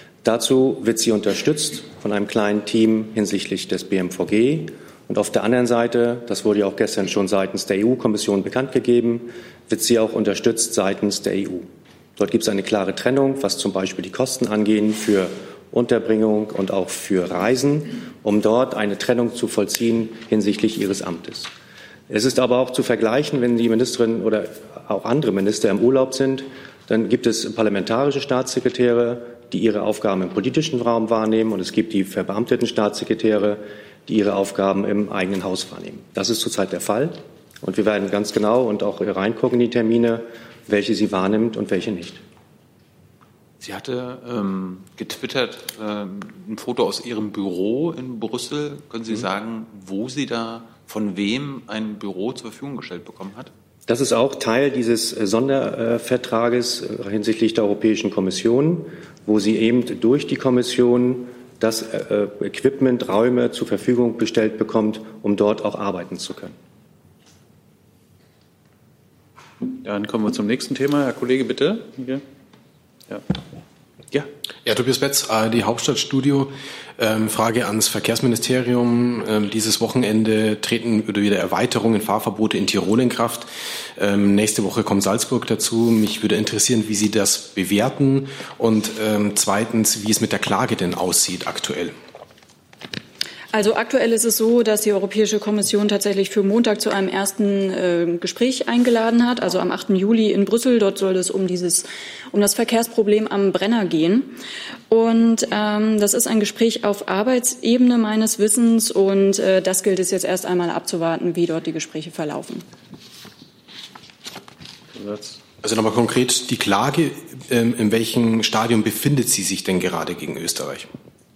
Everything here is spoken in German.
Dazu wird sie unterstützt von einem kleinen Team hinsichtlich des BMVG. Und auf der anderen Seite, das wurde ja auch gestern schon seitens der EU-Kommission bekannt gegeben, wird sie auch unterstützt seitens der EU. Dort gibt es eine klare Trennung, was zum Beispiel die Kosten angehen für Unterbringung und auch für Reisen, um dort eine Trennung zu vollziehen hinsichtlich ihres Amtes. Es ist aber auch zu vergleichen, wenn die Ministerin oder auch andere Minister im Urlaub sind, dann gibt es parlamentarische Staatssekretäre, die ihre Aufgaben im politischen Raum wahrnehmen, und es gibt die verbeamteten Staatssekretäre, die ihre Aufgaben im eigenen Haus wahrnehmen. Das ist zurzeit der Fall. Und wir werden ganz genau und auch reingucken in die Termine, welche sie wahrnimmt und welche nicht. Sie hatte ähm, getwittert äh, ein Foto aus ihrem Büro in Brüssel. Können Sie mhm. sagen, wo sie da von wem ein Büro zur Verfügung gestellt bekommen hat? Das ist auch Teil dieses äh, Sondervertrages äh, hinsichtlich der Europäischen Kommission, wo sie eben durch die Kommission das äh, Equipment, Räume zur Verfügung gestellt bekommt, um dort auch arbeiten zu können. Dann kommen wir zum nächsten Thema. Herr Kollege, bitte. Hier. Ja. Ja. Ja, Tobias Betz, ARD Hauptstadtstudio. Ähm, Frage ans Verkehrsministerium. Ähm, dieses Wochenende treten wieder Erweiterungen, Fahrverbote in Tirol in Kraft. Ähm, nächste Woche kommt Salzburg dazu. Mich würde interessieren, wie Sie das bewerten und ähm, zweitens, wie es mit der Klage denn aussieht aktuell. Also aktuell ist es so, dass die Europäische Kommission tatsächlich für Montag zu einem ersten äh, Gespräch eingeladen hat, also am 8. Juli in Brüssel. Dort soll es um dieses, um das Verkehrsproblem am Brenner gehen. Und ähm, das ist ein Gespräch auf Arbeitsebene meines Wissens und äh, das gilt es jetzt erst einmal abzuwarten, wie dort die Gespräche verlaufen. Also nochmal konkret die Klage, ähm, in welchem Stadium befindet sie sich denn gerade gegen Österreich?